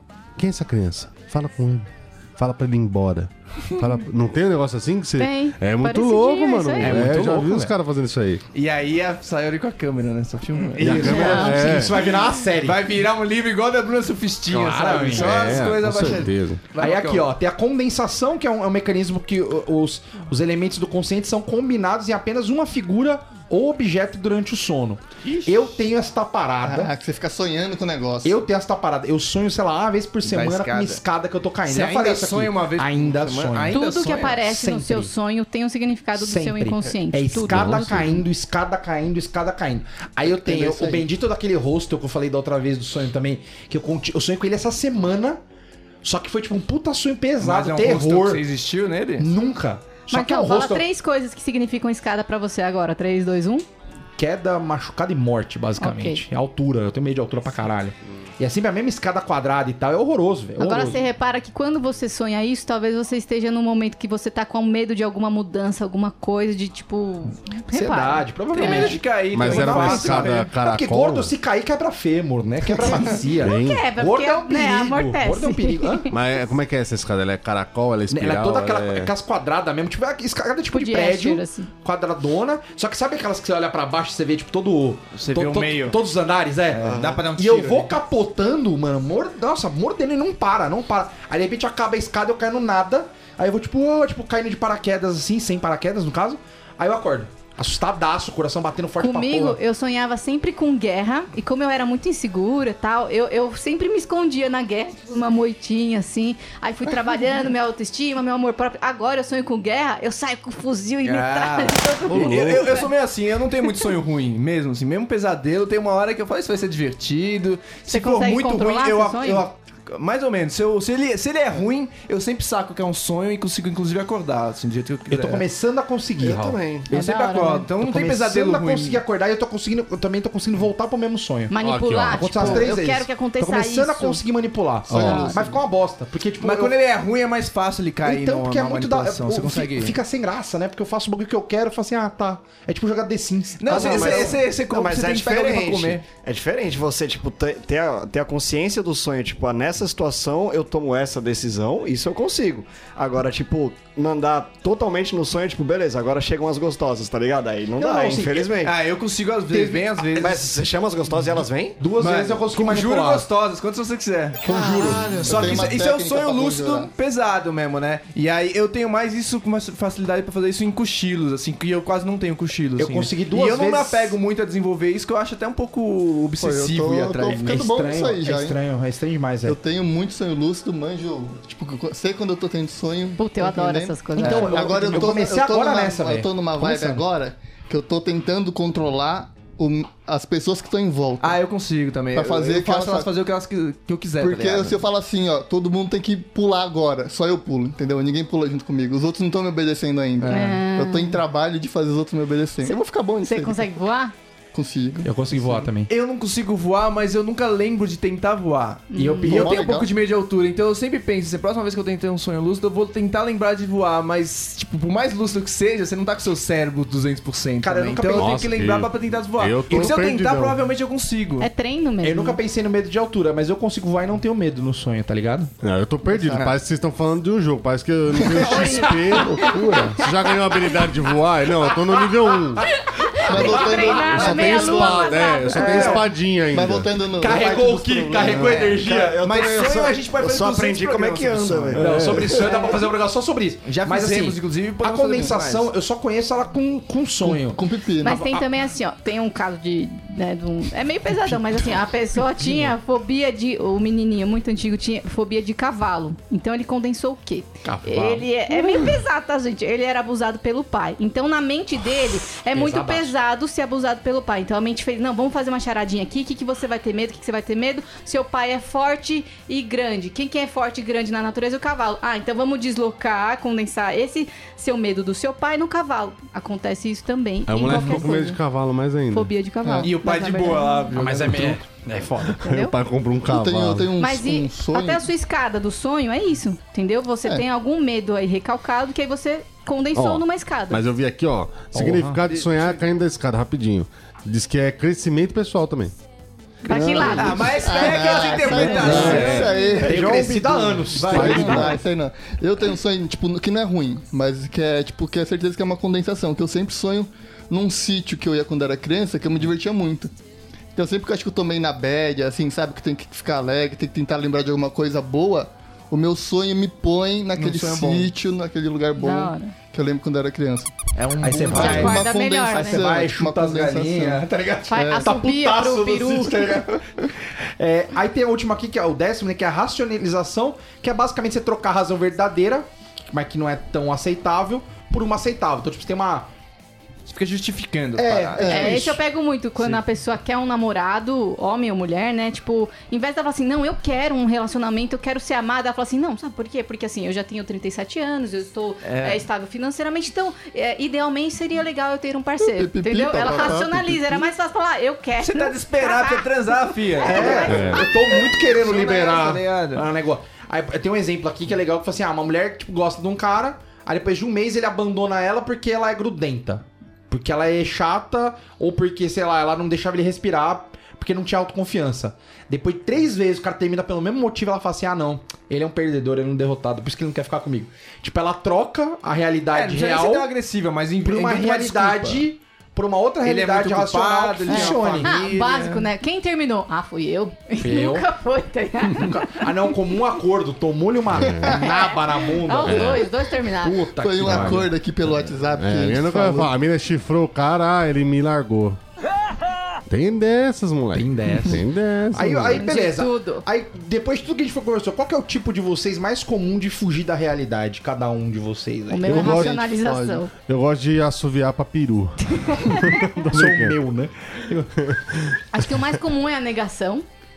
Quem é essa criança? Fala com ele. Fala pra ele ir embora. Fala- Não tem um negócio assim que você. Tem. É muito Parecidinho, louco, é isso mano. aí. É, É muito eu já louco, vi os velho. caras fazendo isso aí. E aí a Sayori com a câmera, né? Só filma. E a Não. câmera- Isso vai virar uma série. Vai virar um livro igual da Bruna Sufistinha, Claramente. sabe? Só as coisas É, com baixando. certeza. Vai, é, aí Marcão. aqui, ó, tem a condensação, que é um, é um mecanismo que o- os, os elementos do consciente são combinados em apenas uma figura ou objeto durante o sono. Eu tenho esta parada. Ah, que você fica sonhando com o negócio. Eu tenho esta parada. Eu sonho, sei lá, uma vez por semana com uma escada. escada que eu tô caindo. Você Já ainda falei isso aqui. sonha uma vez por Ainda semana? sonho. Ainda Tudo que sonha? aparece no Sempre. seu sonho tem um significado do seu Sempre. inconsciente. É tudo. escada caindo, escada caindo, escada caindo. É Aí eu tenho isso o aí. bendito daquele rosto que eu falei da outra vez do sonho também, que eu, conti- eu sonhei com ele essa semana, só que foi tipo um puta sonho Mas pesado, é um rosto que terror. Você existiu nele? Nunca. Só que é um Marcão, fala rosto três coisas que significam escada pra você agora. um. 3, 2, 1. queda, machucada e morte, basicamente. É altura, eu tenho medo de altura pra caralho. E é sempre a mesma escada quadrada e tal, é horroroso, velho. é Agora horroroso. você repara que quando você sonha isso, talvez você esteja num momento que você tá com medo de alguma mudança, alguma coisa, de tipo. Repara. É. Ansiedade, Tem medo provavelmente. de cair. Mas é tem né? era medo uma de escada cair. É porque caracol. gordo, se cair, quebra fêmur, né? Quebra bacia. Bem. Quebra, Gordo é um porque, né, perigo. amortece. Gordo é um perigo. Hã? Mas é- como é que é essa escada? Ela é caracol? Ela é espiral? Ela é toda aquela, ela é- aquelas quadradas mesmo, tipo, é a escada tipo de, Tipo de prédio, Escher, assim. quadradona. Só que sabe aquelas que você olha pra baixo e você vê, tipo, todo. Você vê o meio. Todos os andares, é. Dá pra dar um E tiro eu vou ali. capotando, mano, mor... nossa, mordendo e não para, não para. Aí de repente acaba a escada, eu caio no nada. Aí eu vou, tipo, ah, tipo, caindo de paraquedas, assim, sem paraquedas, no caso. Aí eu acordo. Assustadaço, coração batendo forte pra Comigo, porra. eu sonhava sempre com guerra. E como eu era muito insegura e tal, eu, eu sempre me escondia na guerra, tipo, uma moitinha assim. Aí fui trabalhando minha autoestima, meu amor próprio. Agora eu sonho com guerra, eu saio com fuzil e Ah, Ah, metralha. Eu, eu- eu sou meio assim, eu não tenho muito sonho ruim mesmo, assim, mesmo pesadelo, tem uma hora que eu falo, isso vai ser divertido. Se Você for consegue muito ruim, controlar eu, seu sonho? eu- Mais ou menos, se, eu- se ele, se ele é ruim, eu sempre saco que é um sonho e consigo, inclusive, acordar, assim, do jeito que eu quiser. Eu tô começando a conseguir, Raul. também. Eu É sempre da hora, acordo, né? então não Tô tem começando pesadelo a ruim. conseguir acordar e eu tô conseguindo, eu também tô conseguindo voltar pro mesmo sonho. Manipular, Aconteceu tipo, umas três eu vezes. quero que aconteça Tô começando isso. a conseguir manipular. Mas ficou uma bosta. Porque, tipo, Mas eu- quando ele é ruim, é mais fácil ele cair Então, numa- porque é numa muito da. manipulação, o- Você fi- consegue... Fica sem graça, né? Porque eu faço o bagulho que eu quero e falo assim, ah, tá. É tipo jogar The Sims. Não, Ah, você- mas- você- você- você Não, compra, Tá mas você é tem que pegar alguém pra diferente. comer. É diferente você, tipo, ter, ter a, ter a consciência do sonho. Tipo, ah, nessa situação eu tomo essa decisão, isso eu consigo. Agora, tipo, mandar totalmente no sonho, tipo, beleza, agora chegam as gostosas, tá ligado? Aí não, Não, dá, não, assim, infelizmente. Ah, eu consigo às vezes, bem às vezes. mas você chama as gostosas e elas vêm? Duas Mano, vezes eu consegui Juro manipular. gostosas, quantas você quiser. Ah, Conjuro. Só que isso, isso é um sonho lúcido pesado mesmo, né? E aí eu tenho mais isso com mais facilidade pra fazer isso em cochilos, assim, que eu quase não tenho cochilos. Eu assim, consegui né? duas E eu não me vezes. apego muito a desenvolver isso, que eu acho até um pouco obsessivo Pô, eu tô- e eu tô atraente. ficando bom nisso aí já, é hein? estranho, é estranho demais, é. Eu tenho muito sonho lúcido, manjo. Tipo, eu sei quando eu tô tendo sonho. Puta, eu tá adoro entendendo? essas coisas. Então, eu- agora eu, eu tô, comecei eu tô agora numa, nessa, Eu tô velho. numa vibe Começando. agora que eu tô tentando controlar o- as pessoas que estão em volta. Ah, eu consigo também. Pra Eu- fazer eu, aquela faço elas sua- fazer o que elas que, que eu quiser. Porque tá ligado? se eu falar assim, ó, todo mundo tem que pular agora, só eu pulo, entendeu? Ninguém pula junto comigo. Os outros não estão me obedecendo ainda. Eu tô em trabalho de fazer os outros me obedecendo. Eu vou ficar bom nisso. Você aí. consegue voar? Consigo. Eu consegui voar também. Eu não consigo voar, mas eu nunca lembro de tentar voar. E eu Pô, pedi. E eu mó tenho um legal. pouco de medo de altura, então eu sempre penso, se a próxima vez que eu tentei um sonho lúcido, eu vou tentar lembrar de voar, mas, tipo, por mais lúcido que seja, você não tá com seu cérebro 200%. Cara, eu né? nunca Então eu pensei- tenho que lembrar Nossa, pra tentar voar. eu tô e se eu tentar, perdidão. provavelmente eu consigo. É treino mesmo. Eu nunca pensei no medo de altura, mas eu consigo voar e não tenho medo no sonho, tá ligado? Não, eu tô perdido. Parece que vocês estão falando de um jogo. Parece que eu não tenho XP. Loucura. Você já ganhou a habilidade de voar? Não, eu tô no nível 1. Mas voltando, Eu só tenho espada, é. Eu só tenho espadinha ainda. mas voltando no. Carregou o que? Carregou a energia? Mas também, eu sonho só- a gente pode eu fazer só 200 aprendi como é que programas sobre anda, sonho. velho. Não, sobre isso dá pra fazer um negócio só sobre isso. assim, Já fizemos, inclusive, e a podemos fazer condensação, muito mais. eu só conheço ela com, com sonho. Com pepino. Mas tem também assim, ó, tem um caso de, né, de um- é meio pesadão, mas assim, a pessoa tinha fobia de, o menininho muito antigo tinha fobia de cavalo. Então ele condensou o quê? Cavalo. Ele é, é meio pesado, tá, gente? Ele era abusado pelo pai. Então na mente dele é muito Pesadaço. pesado ser abusado pelo pai. Então a mente fez, não, vamos fazer uma charadinha aqui, o que, que você vai ter medo, o que, que você vai ter medo? Seu pai é forte e grande. Quem que é forte e grande na natureza? O cavalo. Ah, então vamos deslocar, condensar esse seu medo do seu pai no cavalo. Acontece isso também Aí o em moleque qualquer ficou com medo de coisa. cavalo mais ainda. Fobia de cavalo. E o pai Mas, de na boa verdade, lá. mas é meio. É foda. Meu Entendeu? pai comprou um Eu cavalo. tenho, eu tenho um, Mas e um sonho. até a sua escada do sonho é isso, entendeu? Você É. tem algum medo aí recalcado que aí você condensou Ó, numa escada. Mas eu vi aqui, ó. Significado de sonhar caindo da escada, rapidinho. Diz que é crescimento pessoal também. Pra que lado? Ah, é mas pega essa né? interpretação. Isso aí. Tem crescido há anos. Vai, vai, sei não. Eu tenho um sonho, tipo, que não é ruim, mas que é, tipo, que é certeza que é uma condensação, que eu sempre sonho num sítio que eu ia quando era criança, que eu me divertia muito. Então sempre que eu acho que eu tomei na bad, assim, sabe, que tem que ficar alegre, tem que tentar lembrar de alguma coisa boa, o meu sonho me põe naquele sonho bom. sítio, naquele lugar bom hora. que eu lembro quando era criança. É um aí você Você vai, uma acorda melhor, condensação. né? aí você vai, Uma chuta as condensação. galinhas, tá ligado? Faz assobia putaço pro no peru. sítio, tá ligado? É, aí tem a última aqui, que é o décimo, né, que é a racionalização, que é basicamente você trocar a razão verdadeira, mas que não é tão aceitável, por uma aceitável. Então, tipo, você tem uma Você fica justificando. É, parada. é. É, isso. isso eu pego muito. Quando a pessoa quer um namorado, homem ou mulher, né? Tipo, em vez dela falar assim, não, eu quero um relacionamento, eu quero ser amada, ela fala assim, não, sabe por quê? Porque assim, eu já tenho 37 anos, eu estou é, estável financeiramente, então, é, idealmente seria legal eu ter um parceiro. Pipipi, entendeu? Ela papapá, racionaliza, era mais fácil falar, eu quero. Você tá desesperado pra transar, fia. É. Eu tô muito querendo liberar tá ligado? ah, negócio. Aí, tem um exemplo aqui que é legal, que fala assim, ah, uma mulher que tipo, gosta de um cara, aí depois de um mês ele abandona ela porque ela é grudenta. Porque ela é chata, ou porque, sei lá, ela não deixava ele respirar, porque não tinha autoconfiança. Depois de três vezes o cara termina pelo mesmo motivo, ela fala assim, ah não, ele é um perdedor, ele é um derrotado, por isso que ele não quer ficar comigo. Tipo, ela troca a É, realidade não precisa nem ser tão real agressiva, mas por inventa uma realidade, por uma outra Ele é muito realidade racional culpado, que ele tem uma funcione. Ah, Família. básico, né? Quem terminou? Ah, fui eu. Fui eu. Nunca foi, tá ligado? Nunca. Ah, não, comum acordo. Tomou-lhe uma naba na Ah, os bunda. dois, os dois terminaram. é. Puta É. Foi Tá que um pariu. acordo aqui pelo WhatsApp. que a É, gente eu nunca falou. ia falar. A mina chifrou o cara, ah, ele me largou. Tem dessas, moleque. Tem dessas. Tem dessas. é Aí, aí De beleza. tudo. Aí, depois de tudo que a gente foi conversou, qual que é o tipo de vocês mais comum de fugir da realidade, cada um de vocês O aí? meu é Eu gosto- racionalização. Eu gosto de assoviar pra peru. Tô Sou brincando. meu, né? Acho que o mais comum é a negação.